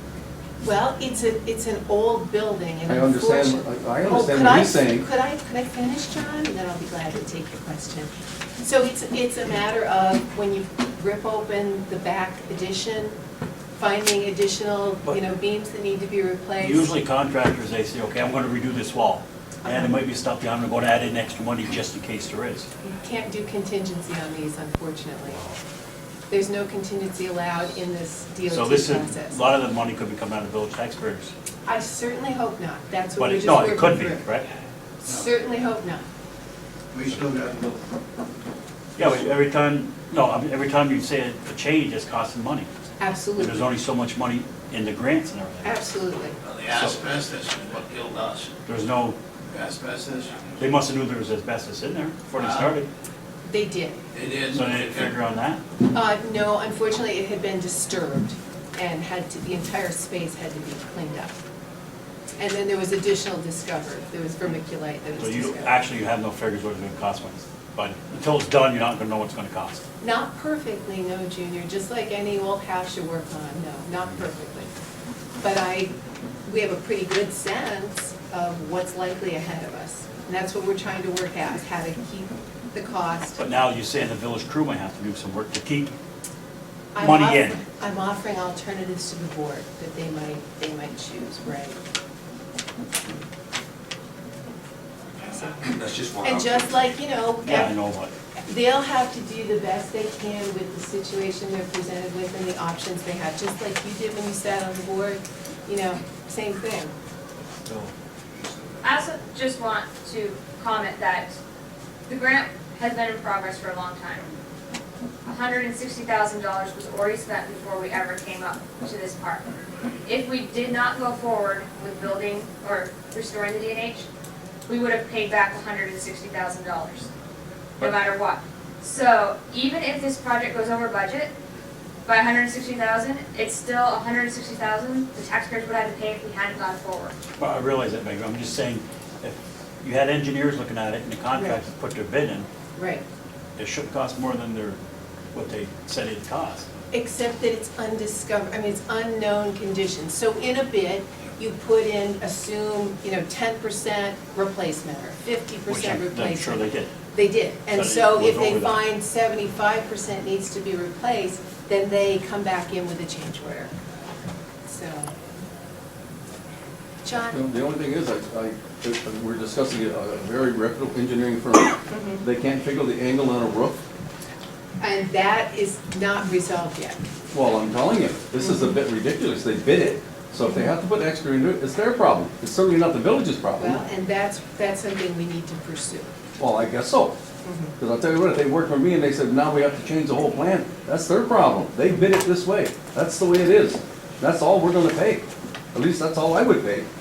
Well, it's a, it's an old building and I understand- unfortunate- I- I Oh, understand could what I- he's saying. Could I, could I finish, John, and then I'll be glad to take your question. So it's, it's a matter of when you rip open the back addition, finding additional, you But- know, beams that need to be replaced. Usually contractors, they say, okay, I'm gonna redo this wall. And there might be stuff down, I'm gonna add in extra money just in case there is. You can't do contingency on these, unfortunately. There's no contingency allowed in this DOT So this is, process. a lot of the money could be coming out of village taxpayers. I certainly hope not, that's what we're But it, just no, working it through. could be, right? Certainly hope not. We still got a little. Yeah, but every time, no, I mean, every time you say a change, it's costing money. And Absolutely. there's only so much money in the grants and everything. Absolutely. Well, The asbestos is what killed us. There's no, Asbestos, they must have knew there was asbestos in there before they Wow. started. They did. it is. So they didn't figure on that. Uh, no, unfortunately, it had been disturbed and had to, the entire space had to be cleaned up. And then there was additional discovery. There was vermiculite that So was you, discovered. actually, you have no figures what it's gonna cost, when it's- but until it's done, you're not gonna know what it's gonna cost. Not perfectly, no, Junior, just like any old house you work on, no, not perfectly. But I, we have a pretty good sense of what's likely ahead of us. And that's what we're trying to work out, is how to keep the cost. But now you're saying the village crew might have to do some work to keep, I'm Money offer- in. I'm offering alternatives to the board that they might, they might choose, right? So- That's just one. And just like, you know, yeah, I know, but they'll have to do the best they can with the situation they're presented with and the options they have, just like you did when you sat on the board, you know, same thing. so, I also just want to comment that the grant has been in progress for a long time. hundred and sixty thousand dollars was already spent before we ever came up to this part. If we did not go forward with building or restoring the DNH, we would have paid back hundred and sixty thousand dollars, no But- matter what. So even if this project goes over budget by $160,000, it's still $160,000 the taxpayers would have to pay if we hadn't gone forward. well, I realize that, Megan, I'm just saying, if you had engineers looking at it and the contractors put their bid in, Right. it shouldn't cost more than their, what they said it'd cost. Except that it's undiscovered, I mean, it's unknown conditions. So in a bid, you put in, assume, you know, ten percent replacement or fifty Which percent I'm- replacement. I'm sure they did. They did, and So it so was if they over that. find seventy-five percent needs to be replaced, then they come back in with a change order, so. The John? the only thing is, I, I, if we're discussing a a very reputable engineering firm. They can't figure the angle on a roof? And that is not resolved yet. Well, I'm telling you, this is a bit ridiculous. They bid it, so if they have to put extra into it, it's their problem. It's certainly not the village's problem. Well, and that's, that's something we need to pursue. Well, I guess so. Because I'll tell you what, if they worked for me and they said, now we have to change the whole plan, that's their problem. They bid it this way. That's the way it is. That's all we're gonna pay. At least that's all I would pay.